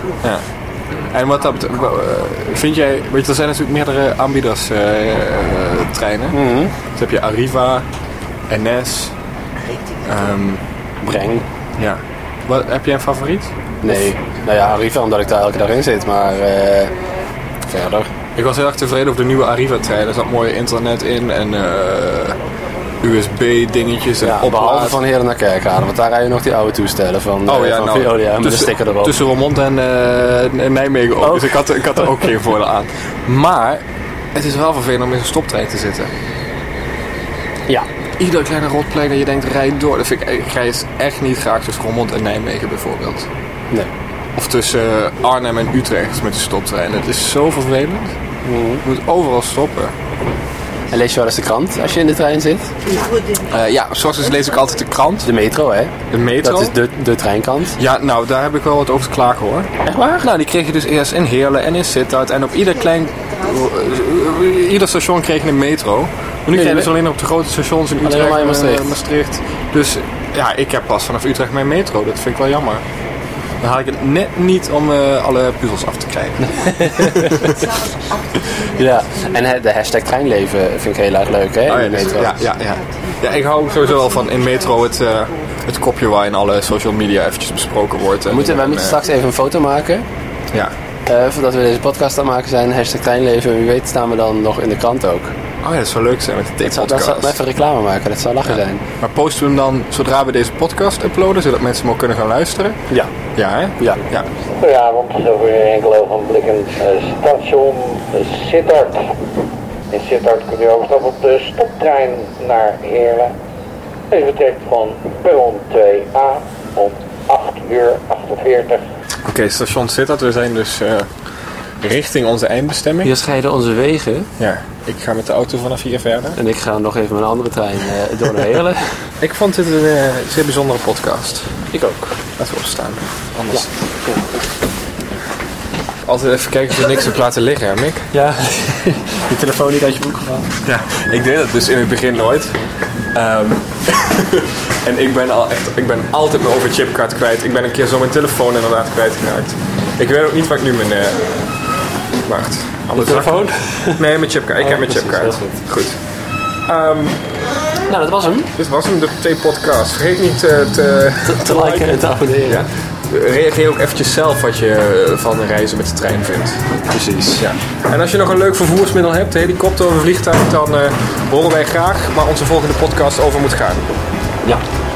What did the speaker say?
Ja. En wat dat betreft, eh, vind jij, weet je, er zijn natuurlijk meerdere aanbieders eh, eh, treinen. Mhm. Dus heb je Arriva, NS, ehm, Breng. Ja. Wat, heb jij een favoriet? Nee. Nou ja, Arriva omdat ik daar elke dag in zit. Maar eh, verder. Ik was heel erg tevreden over de nieuwe Arriva-trein. Er zat mooi internet in en eh, USB-dingetjes en Ja, oplaad. behalve van Heren naar Kerkrade. Want daar rijden nog die oude toestellen van, Oh eh, ja, van nou, Veolia met tussen- een sticker erop. Oh. Tussen Roermond en, eh, en Nijmegen ook. Dus ik had, ik had er ook geen voordeel aan. Maar het is wel vervelend om in zo'n stoptrein te zitten. Ja. Ieder kleine rotplek dat je denkt, rijd door. Dat vind ik, ik reis echt niet graag tussen Roermond en Nijmegen bijvoorbeeld. Nee. Of tussen eh, Arnhem en Utrecht met de stoptrein. Het is zo vervelend. Mm. Je moet overal stoppen. En lees je wel eens de krant als je in de trein zit? Eh, ja, soms lees ik altijd de krant. De metro, hè? De metro? Dat is de, de treinkant. Ja, nou, daar heb ik wel wat over te klagen hoor. Echt waar? Nou, die kreeg je dus eerst in Heerlen en in Sittard. En op ieder klein... eh, Ieder station kreeg je een metro. Maar nu krijg je dus we- alleen op de grote stations in Alleen Utrecht maar in en Maastricht. eh, Maastricht. Dus ja, ik heb pas vanaf Utrecht mijn metro. Dat vind ik wel jammer. Dan haal ik het net niet om eh, alle puzzels af te krijgen. Ja, en he- de hashtag treinleven vind ik heel erg leuk, hè? Oh, in de ja, dus- metro. ja, ja, ja. ja, ik hou sowieso wel van in metro het, eh, het kopje waar in alle social media eventjes besproken wordt. We moeten, wij En, moeten eh, straks even een foto maken. Ja. eh, voordat we deze podcast aan het maken zijn. Hashtag treinleven. Wie weet staan we dan nog in de krant ook. Oh ja, dat zou leuk zijn met de Dat zou, dat zou T-podcast. maar even reclame maken. Dat zou lachen zijn. Maar posten we hem dan zodra we deze podcast uploaden, zodat mensen hem ook kunnen gaan luisteren? Ja. Ja, hè? Ja. ja. Goedenavond, over Enkelo van Blikken, eh, station Sittard. In Sittard kunt u overstappen op de stoptrein naar Heerlen. Deze vertrekt van perron 2A om 8 uur 48. Oké, station Sittard. We zijn dus eh, richting onze eindbestemming. Hier scheiden onze wegen. Ja, ik ga met de auto vanaf hier verder. En ik ga nog even met een andere trein eh, door naar Heerlen. Ik vond dit een eh, zeer bijzondere podcast. ik ook. Laten we opstaan. Anders. Altijd even kijken of er niks op laten liggen, hè, Mick? Ja. je telefoon niet uit je broek gevallen. Ja, ik deed dat dus in het begin nooit. Ehm, En ik ben, al echt, ik ben altijd mijn overchipkaart kwijt. Ik ben een keer zo mijn telefoon inderdaad kwijtgeraakt. Ik weet ook niet waar ik nu mijn... eh, wacht. Andere telefoon? Nee, mijn chipkaart. Ik Oh, heb mijn chipkaart. Goed. nou, dat was hem. Dit was hem, de T-podcast. Vergeet niet eh, te, te, liken en te abonneren. Ja. Reageer ook eventjes zelf wat je eh, van reizen met de trein vindt. Precies. Ja. En als je nog een leuk vervoersmiddel hebt, helikopter of een vliegtuig, dan eh, horen wij graag waar onze volgende podcast over moet gaan. Ja.